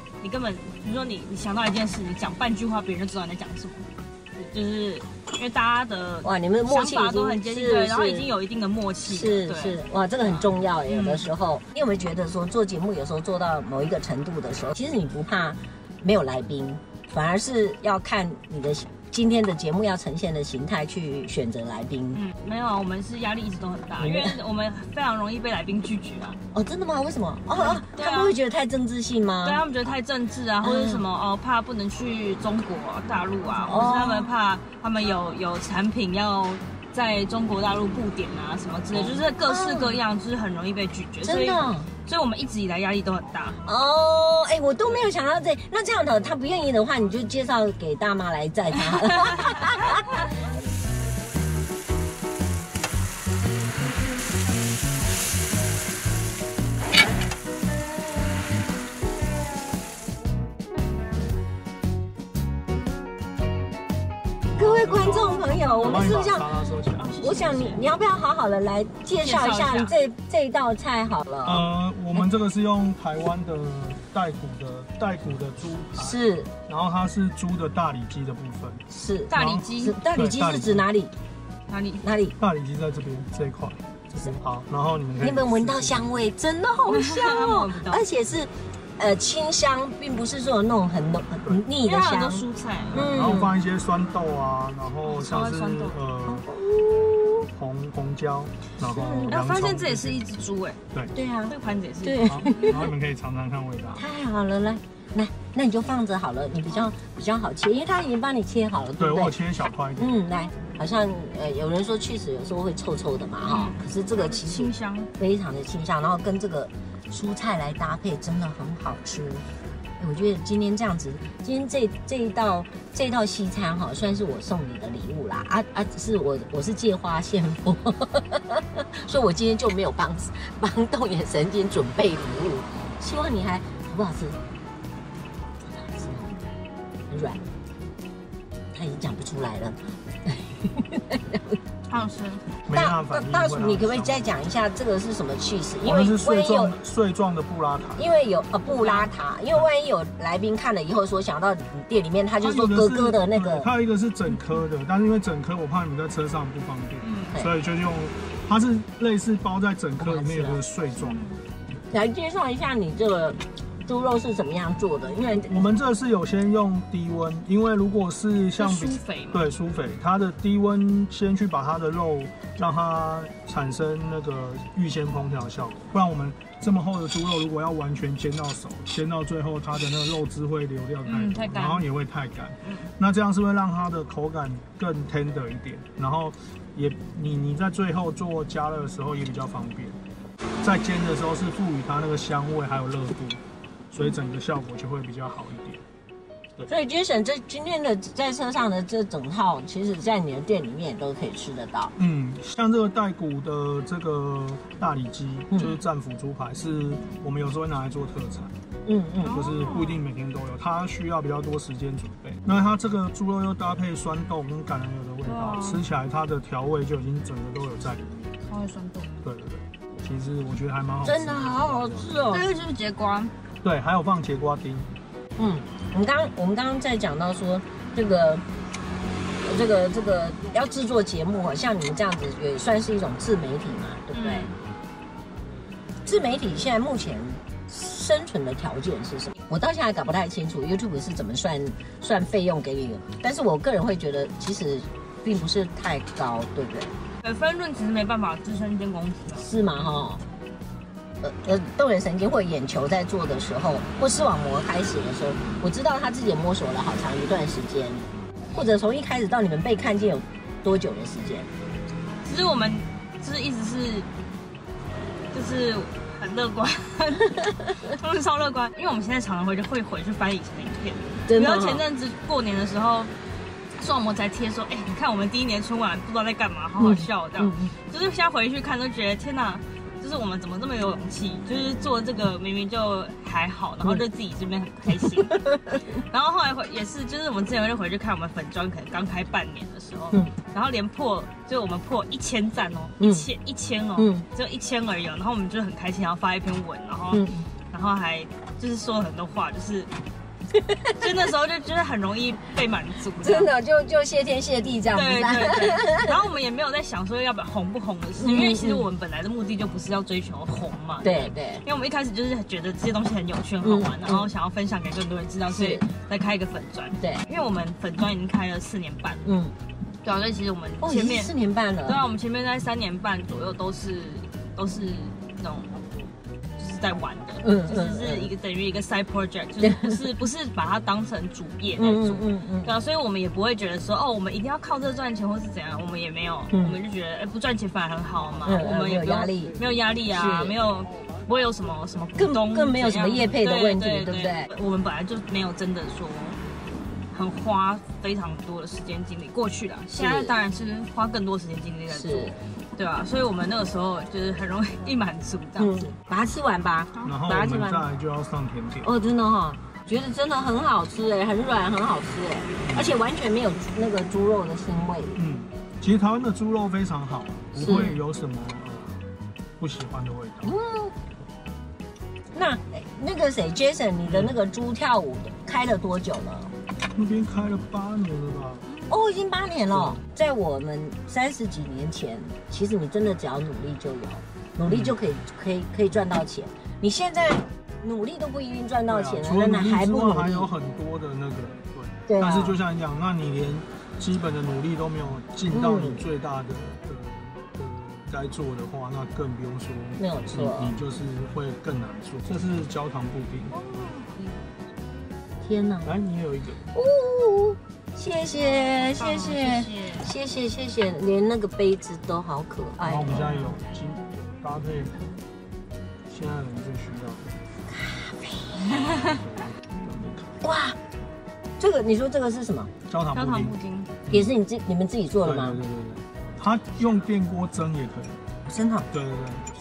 你根本，比如说你你想到一件事，你讲半句话，别人就知道你在讲什么，就是因为大家的哇，你们的默想契已法经都很接近，是对，然后已是经有一定的默契是了，对是，，哇，这个很重要耶。有的嗯时候，你有没有觉得说做节目有时候做到某一个程度的时候，其实你不怕没有来宾，反而是要看你的今天的节目要呈现的形态去选择来宾。嗯，没有啊，我们是压力一直都很大，你因们为我们非常容易被来宾拒绝啊，哦，真的吗？为什么？哦哦，对啊他们会觉得太政治性吗？对他们觉得太政治嗯啊，或者是什么哦，怕不能去中国大陆啊，或者哦是他们怕他们有有产品要在中国大陆布点啊什么之类，就是各式各样，就是很容易被拒绝。所哦真以的，哦所以我们一直以来压力都很大。哦，哎，我都没有想到这。那这样的，他不愿意的话，你就介绍给大妈来载他。 各位观众朋友，我们帮你是不把是要沙拉收起来。我想你，你要不要好好的来介绍一下哦介绍一下你这这一道菜好了？呃，我们这个是用台湾的带骨的带骨的猪排，是然后它是猪的大里脊的部分，是，大理嗯是鸡大理鸡对大是理鸡指哪里？哪里？哪里？大里脊在这边这一块，这边好，然后你们可以你有没有闻到香 味？真的好香哦闻不，到而且是呃清香，并不是说有那种很浓很腻因为的它啊有很多香。蔬菜，嗯然后放一些酸豆啊，然后像是超爱酸豆呃红红椒，然后是然洋葱后发现这也是一只猪哎，对啊这，个盘子也是。对，。好然后你们可以尝尝看味道太好了，来来，那你就放着好了，你比较比较好切，因为它已经帮你切好了，对对不我有对？切小块一点，嗯，来，好像呃有人说去死有时候会臭臭的嘛哈、可是这个其实嗯清香，非常的清香，然后跟这个蔬菜来搭配，真的很好吃。哎我觉得今天这样子，今天这这一道这一道西餐哈、算是我送你的礼物啦。啊啊，只是我我是借花献佛， 所以我今天就没有帮帮动眼神经准备礼物。希望你还好不好吃？好吃哦，很软，他已经讲不出来了。还有生没嗯大办法。大大叔，你可不可以再讲一下这个是什么趣事？因我们为是我碎也有状碎状的布拉塔，因为有呃布拉塔，因为万一有来宾看了以后说想到你店里面，他就说哦它有哥是哥的那个对它有一个是整颗的，但是因为整颗我怕你们在车上不方便，嗯，对所以就用它是类似包在整颗里面有个碎状。来介绍一下你这个猪肉是怎么样做的？因为我们这是有先用低温，因为如果是像像比苏肥嘛，对苏菲，它的低温先去把它的肉让它产生那个预先烹调效果，不然我们这么厚的猪肉如果要完全煎到熟，煎到最后它的那个肉汁会流掉太多，嗯太干然后也会太干。嗯那这样是会让它的口感更 tender 一点，然后也你你在最后做加热的时候也比较方便，在煎的时候是赋予它那个香味还有热度，所以整个效果就会比较好一点。所以 Jason 这今天的在车上的这整套，其实在你的店里面也都可以吃得到。嗯，像这个带骨的这个大里脊，嗯就是战斧猪排，是我们有时候会拿来做特产，嗯嗯，就是不一定每天都有，它需要比较多时间准备。那它这个猪肉又搭配酸豆跟橄榄油的味道，哇吃起来它的调味就已经整个都有在里面。超爱酸豆，对对对，其实我觉得还蛮好吃，真的好好吃哦。这个就是节瓜，对，还有放节瓜丁，嗯，我们刚刚我们刚刚在讲到说这个。这个这个要制作节目，像你们这样子也算是一种自媒体嘛，对不对？自媒体现在目前生存的条件是什么？我到现在搞不太清楚 YouTube 是怎么算算费用给你的，但是我个人会觉得其实并不是太高，对不对？对，分论其实没办法支撑一间公司啊，是吗？哈，呃呃，动眼神经或眼球在做的时候，或视网膜开始的时候，我知道他自己也摸索了好长一段时间，或者从一开始到你们被看见有多久的时间？其实我们就是一直是就是很乐观， 他们超乐观，因为我们现在常常会就会回去翻以前的影片，真的然哦后前阵子过年的时候。双模才贴说，哎、你看我们第一年春晚不知道在干嘛，好好笑这样。嗯嗯就是现在回去看都觉得天哪，就是我们怎么这么有勇气，就是做这个明明就还好，然后就自己这边很 开心。然后后来回也是，就是我们之前就回去看我们粉砖，可能刚开半年的时候，嗯然后连破就是我们破一千赞哦，嗯一千一千哦，嗯只有一千而已、哦。然后我们就很开心，然后发一篇文，然后、嗯，然后还就是说了很多话，就是就那时候就觉得很容易被满足，这 样真的就就谢天谢地这样子。对 对对，然后我们也没有在想说要不要红不红的事，嗯因为其实我们本来的目的就不是要追求红嘛。对对因为我们一开始就是觉得这些东西很有趣、很好玩，嗯然后想要分享给更多人知道，所以再开一个粉砖。对，因为我们粉砖已经开了四年半了，嗯，对啊，所以其实我们哦，已前经面四年半对啊，了。我们前面在三年半左右都是都是那种就是在玩的，嗯就是是一个等于一个 side project，就是不是不是把它当成主业来做嗯，嗯嗯对啊，所以我们也不会觉得说哦，我们一定要靠这赚钱或是怎样，我们也没有，嗯我们就觉得哎，不赚钱反而很好嘛，嗯嗯我们也没有不用压力没有压力啊，是没有不会有什么什么股更东更没有什么怎样业配的问题对对不对？我们本来就没有真的说很花非常多的时间精力过去了，现在当然是花更多时间精力嗯，在做，是，对啊，所以我们那个时候就是很容易一满足这样嗯子。，把它吃完吧。然后把它我吃们完再。来就要上甜点。哦，真的哈、觉得真的很好吃哎，很软，很好吃哎，而且完全没有那个猪肉的腥味。嗯，其实台湾的猪肉非常好，是不会有什么呃不喜欢的味道。那哎那个谁，Jason，你的那个猪跳舞的开了多久了？那边开了八年了吧？哦，已经八年嗯了。在我们三十几年前，其实你真的只要努力就有，努力嗯就可以可以可以赚到钱。你现在努力都不一定赚到钱对啊了，除了那努你力还之不外，努还有力？很多的那个对。对啊但是就像你讲，那你连基本的努力都没有尽到你最大的呃呃该做的话，那更不用说没有错你你就是会更难做。这是焦糖布丁，天哪！来，你也有一个，呜，谢啊谢谢谢谢谢。谢谢谢谢，连那个杯子都好可然爱后我们现哦。在有金搭配，现在人最需要的咖哇，这个你说这个是什么？啡，焦糖焦布糖丁布，丁，也是你自你们自己做对的对吗对对？对，它用电锅蒸也可以，真的哦对对对，